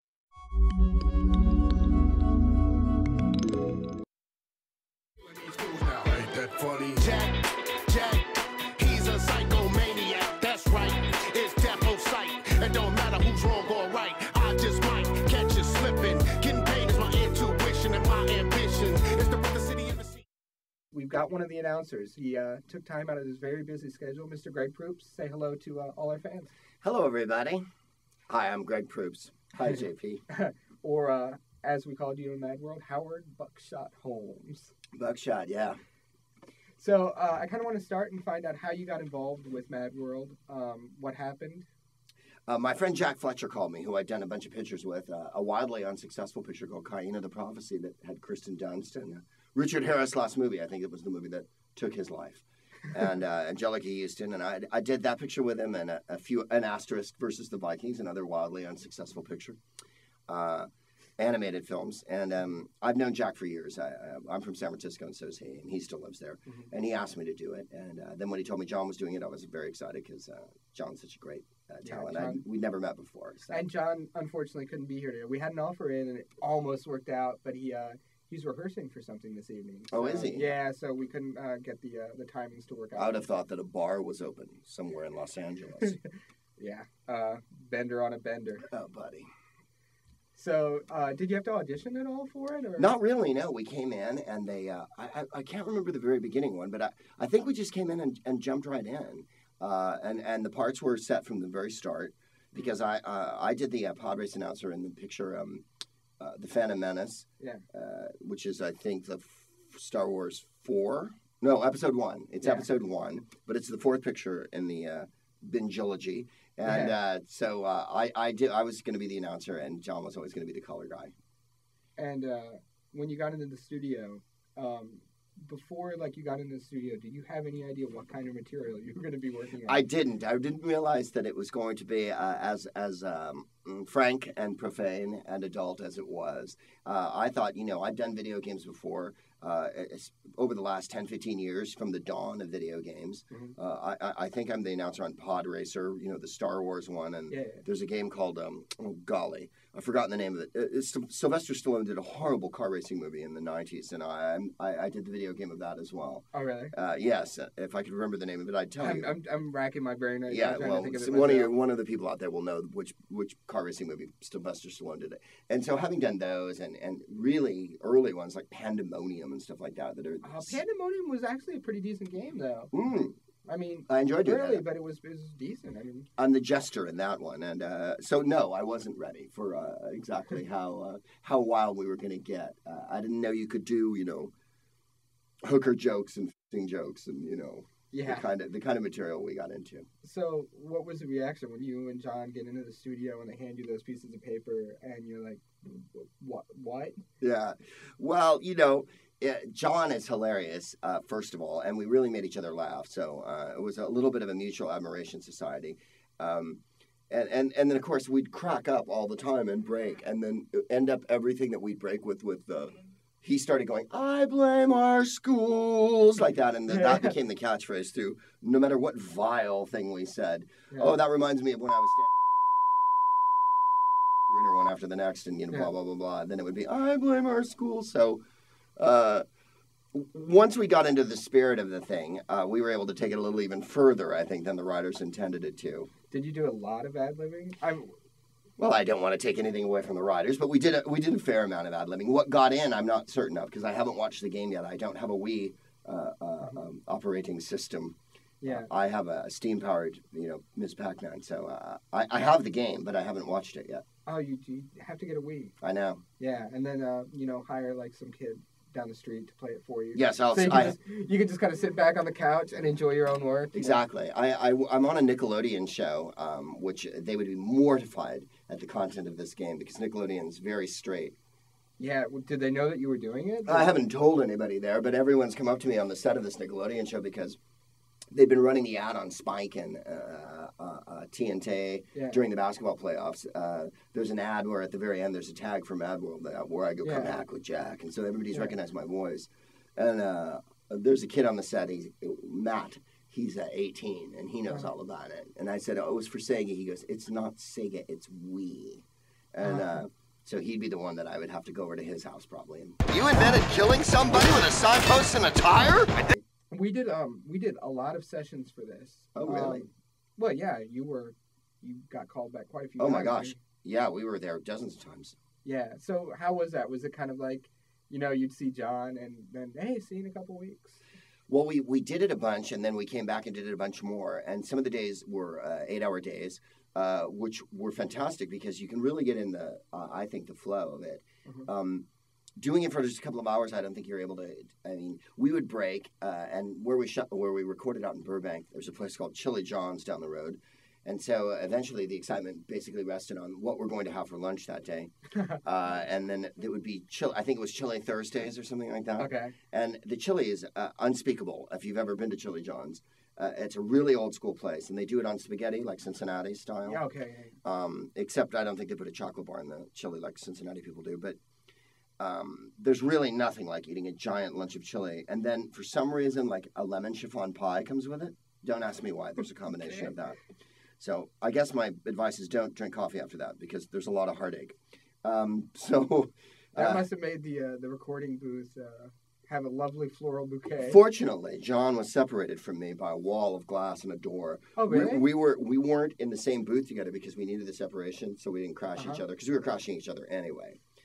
Ain't that funny? Jack, Jack, he's a psychomaniac. That's right, it's Defo sight. It don't matter who's wrong or right. I just might catch you slipping. Getting paid is my intuition and my ambition. It's the the city of the sea. We've got one of the announcers. He uh, took time out of his very busy schedule. Mr. Greg Proops, say hello to uh, all our fans. Hello, everybody. Hi, I'm Greg Proops. Hi, JP. Or, uh, as we called you in Mad World, Howard Buckshot Holmes. Buckshot, yeah. So uh, I kind of want to start and find out how you got involved with Mad World, um, what happened. Uh, my friend Jack Fletcher called me, who I'd done a bunch of pictures with, uh, a wildly unsuccessful picture called Kaena the Prophecy that had Kirsten Dunst and uh, Richard Harris' last movie. I think it was the movie that took his life. And uh, Anjelica Huston, and I, I did that picture with him, and a, a few an Asterix versus the Vikings, another wildly unsuccessful picture. Uh, animated films, and um, I've known Jack for years. I, I'm from San Francisco, and so is he, and he still lives there. And he asked me to do it, and uh, then when he told me John was doing it, I was very excited because uh, John's such a great uh, Yeah, talent. John- I, we'd never met before. So. And John unfortunately couldn't be here today. We had an offer in, and it almost worked out, but he uh, he's rehearsing for something this evening. Oh, is he? Yeah, so we couldn't uh, get the uh, the timings to work out. I would have thought that a bar was open somewhere in Los Angeles. Yeah, uh, bender on a bender. oh, buddy. So, uh, did you have to audition at all for it, or Not really. No, we came in and they. Uh, I, I I can't remember the very beginning one, but I, I think we just came in and, and jumped right in, uh, and and the parts were set from the very start because I uh, I did the uh, pod race announcer in the picture, um, uh, the Phantom Menace, Yeah. uh, which is I think the f- Star Wars four. No, episode one. It's Yeah. episode one, but it's the fourth picture in the uh, bingeology. And Yeah. uh, so uh, I I did I was going to be the announcer, and John was always going to be the color guy. And uh, when you got into the studio, um, before like you got into the studio, did you have any idea what kind of material you were going to be working on? I didn't. I didn't realize that it was going to be uh, as as um, frank and profane and adult as it was. Uh, I thought, you know, I've done video games before. Uh, over the last 10, 15 years from the dawn of video games. Mhm. Uh, I, I- think I'm the announcer on Pod Racer, you know, the Star Wars one, and Yeah, yeah. there's a game called, um, oh golly, I've forgotten the name of it. Uh, It's, Sylvester Stallone did a horrible car racing movie in the 90s, and I, I, I did the video game of that as well. Oh, really? Uh, yes, if I could remember the name of it, I'd tell I'm, you. I'm, I'm racking my brain right Yeah, now. trying well, of one of your one of the people out there will know which which car racing movie Sylvester Stallone did it. And so, having done those and and really early ones like Pandemonium and stuff like that, that are Uh, Pandemonium was actually a pretty decent game, though. Mm, I mean, I enjoyed it early, that. but it was, it was decent. I mean, I'm the jester in that one, and uh, so no, I wasn't ready for uh, exactly how uh, how wild we were going to get. Uh, I didn't know you could do you know hooker jokes and f***ing jokes and you know yeah. the kind of the kind of material we got into. So, what was the reaction when you and John get into the studio and they hand you those pieces of paper and you're like, "What? What?" Yeah. Well, you know, eh, John is hilarious, uh, first of all, and we really made each other laugh. So uh, it was a little bit of a mutual admiration society. Um, and, and, and then, of course, we'd crack up all the time and break, and then end up everything that we'd break with with the. He started going, I blame our schools, like that. And th- that became the catchphrase through no matter what vile thing we said. Yeah. Oh, that reminds me of when I was standing one after the next, and you know, Yeah. blah blah blah blah. Then it would be, I blame our school. So, uh, once we got into the spirit of the thing, uh, we were able to take it a little even further, I think, than the writers intended it to. Did you do a lot of ad libbing? Well, I don't want to take anything away from the writers, but we did a, we did a fair amount of ad libbing. What got in, I'm not certain of because I haven't watched the game yet. I don't have a Wii uh, uh, um, operating system. yeah. I have a steam powered, you know, Ms. Pac-Man. So uh, I, I have the game, but I haven't watched it yet. Oh, you, you have to get a Wii. I know. Yeah, and then uh, you know hire like some kid down the street to play it for you. Yes, I'll. So you can, I, just, you can just kind of sit back on the couch and enjoy your own work. Exactly. I, I, am on a Nickelodeon show, um, which they would be mortified at the content of this game because Nickelodeon's very straight. Yeah. Did they know that you were doing it? I haven't told anybody there, but everyone's come up to me on the set of this Nickelodeon show because they've been running the ad on Spike and uh, uh, uh, TNT Yeah. during the basketball playoffs. Uh, there's an ad where at the very end there's a tag from Mad World uh, where I go come back with Jack, and so everybody's Yeah. recognized my voice. And uh, there's a kid on the set, he's Matt. He's uh, 18 and he knows all about it. And I said, oh, it was for Sega. He goes, it's not Sega, it's Wii. And uh, so he'd be the one that I would have to go over to his house probably. You invented killing somebody with a signpost and a tire? We did um we did a lot of sessions for this. Oh, really? Um, well, yeah, you were you got called back quite a few Oh, times. my gosh. right? Yeah, we were there dozens of times. Yeah. So how was that? Was it kind of like, you know, you'd see John and then hey, see you in a couple weeks. Well, we, we did it a bunch, and then we came back and did it a bunch more. And some of the days were uh, eight-hour days, uh, which were fantastic because you can really get in the, uh, I think, the flow of it. Mhm. Um, doing it for just a couple of hours, I don't think you're able to. I mean, we would break, uh, and where we shot, where we recorded out in Burbank, there's a place called Chili John's down the road. And so eventually the excitement basically rested on what we're going to have for lunch that day. Uh, and then it would be chill. I think it was Chili Thursdays or something like that. Okay. And the chili is uh, unspeakable if you've ever been to Chili John's. Uh, it's a really old school place, and they do it on spaghetti, like Cincinnati style. Yeah. Okay. Um, except I don't think they put a chocolate bar in the chili like Cincinnati people do. But um, there's really nothing like eating a giant lunch of chili, and then for some reason, like a lemon chiffon pie comes with it. Don't ask me why. There's a combination of that. So I guess my advice is don't drink coffee after that because there's a lot of heartache. Um, so That uh, must have made the uh, the recording booth uh, have a lovely floral bouquet. Fortunately, John was separated from me by a wall of glass and a door. oh, We- really? We, were we weren't in the same booth together because we needed the separation, so we didn't crash each Uh-huh. other because we were crashing each other anyway.